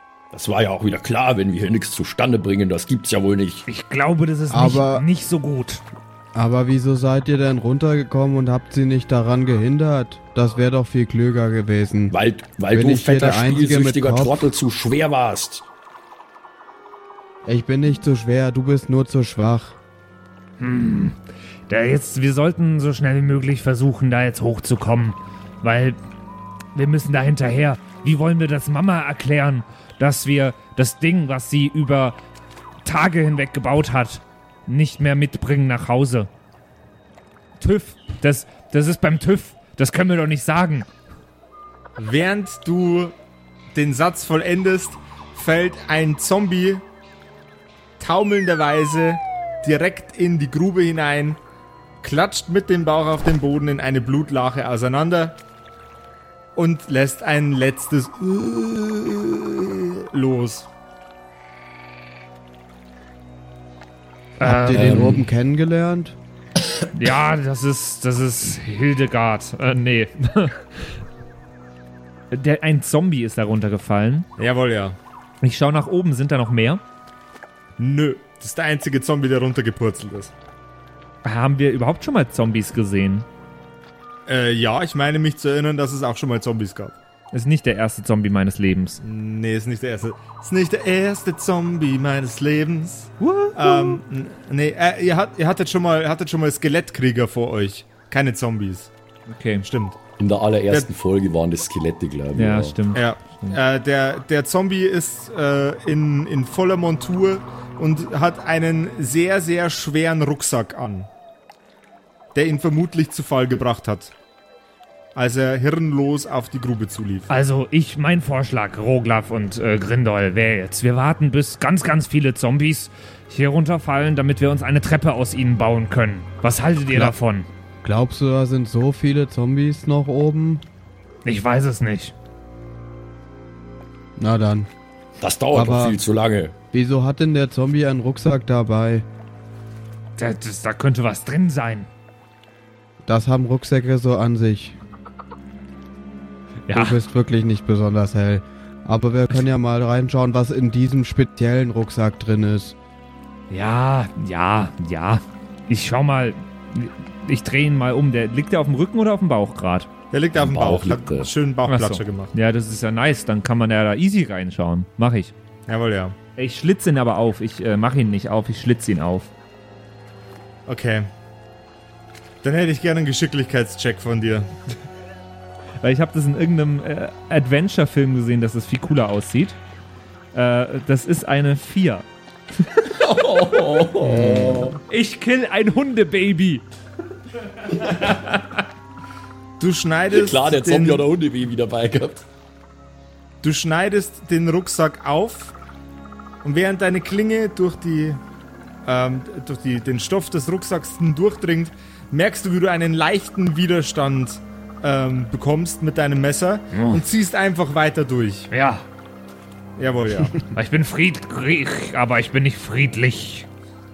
Das war ja auch wieder klar, wenn wir hier nichts zustande bringen, das gibt's ja wohl nicht. Ich glaube, das ist Aber- nicht, nicht so gut. Aber wieso seid ihr denn runtergekommen und habt sie nicht daran gehindert? Das wäre doch viel klüger gewesen. Weil, weil Bin du ich hier fetter spielsüchtiger? Trottel zu schwer warst. Ich bin nicht zu schwer, du bist nur zu schwach. Da jetzt, wir sollten so schnell wie möglich versuchen, da jetzt hochzukommen. Weil wir müssen da hinterher. Wie wollen wir das Mama erklären, dass wir das Ding, was sie über Tage hinweg gebaut hat, nicht mehr mitbringen nach Hause? TÜV, das, das ist beim TÜV. Das können wir doch nicht sagen. Während du den Satz vollendest, fällt ein Zombie taumelnderweise direkt in die Grube hinein, klatscht mit dem Bauch auf den Boden in eine Blutlache auseinander und lässt ein letztes los. Habt ihr Ähm, den oben kennengelernt? Ja, das ist, das ist Hildegard. Äh, nee. Der, ein Zombie ist da runtergefallen. Jawohl, ja. Ich schaue nach oben, sind da noch mehr? Nö, das ist der einzige Zombie, der runtergepurzelt ist. Haben wir überhaupt schon mal Zombies gesehen? Äh, ja, ich meine mich zu erinnern, dass es auch schon mal Zombies gab. Ist nicht der erste Zombie meines Lebens. Nee, ist nicht der erste. Ist nicht der erste Zombie meines Lebens. Ähm, n- nee, äh, ihr, hat, ihr hattet schon mal, ihr hattet schon mal Skelettkrieger vor euch. Keine Zombies. Okay. Stimmt. In der allerersten Folge waren das Skelette, glaube ich. Ja, stimmt. Ja. Äh, der, der Zombie ist äh, in, in voller Montur und hat einen sehr, sehr schweren Rucksack an. der ihn vermutlich zu Fall gebracht hat, als er hirnlos auf die Grube zulief. Also ich, mein Vorschlag, Roglaf und äh, Grindol, wäre jetzt, wir warten, bis ganz, ganz viele Zombies hier runterfallen, damit wir uns eine Treppe aus ihnen bauen können. Was haltet ihr davon? Glaubst du, da sind so viele Zombies noch oben? Ich weiß es nicht. Na dann. Das dauert Aber- doch viel zu lange. Wieso hat denn der Zombie einen Rucksack dabei? Da, das, da könnte was drin sein. Das haben Rucksäcke so an sich. Ja, Du bist wirklich nicht besonders hell. Aber wir können ja mal reinschauen, was in diesem speziellen Rucksack drin ist. ja, ja, ja. Ich schau mal. Ich drehe ihn mal um. Der liegt der auf dem Rücken oder auf dem Bauch gerade? Der liegt auf dem Bauch Bauch, liegt hat einen schönen Ach Bauchplatscher so. gemacht. Ja, das ist ja nice. Dann kann man ja da easy reinschauen. Mach ich. Jawohl, ja. Ich schlitze ihn aber auf. Ich äh, mache ihn nicht auf. Ich schlitze ihn auf. Okay. Dann hätte ich gerne einen Geschicklichkeitscheck von dir. Weil ich habe das in irgendeinem äh, Adventure-Film gesehen, dass es viel cooler aussieht. Äh, das ist eine 4. ich kill ein Hundebaby. Du schneidest, Klar, der den, Zombie oder Hundebaby dabei gehabt. du schneidest den Rucksack auf und während deine Klinge durch die ähm, durch die, den Stoff des Rucksacks durchdringt, merkst du, wie du einen leichten Widerstand ähm, bekommst mit deinem Messer Oh. und ziehst einfach weiter durch. Ja, Jawohl, ja. ich bin friedlich, aber ich bin nicht friedlich.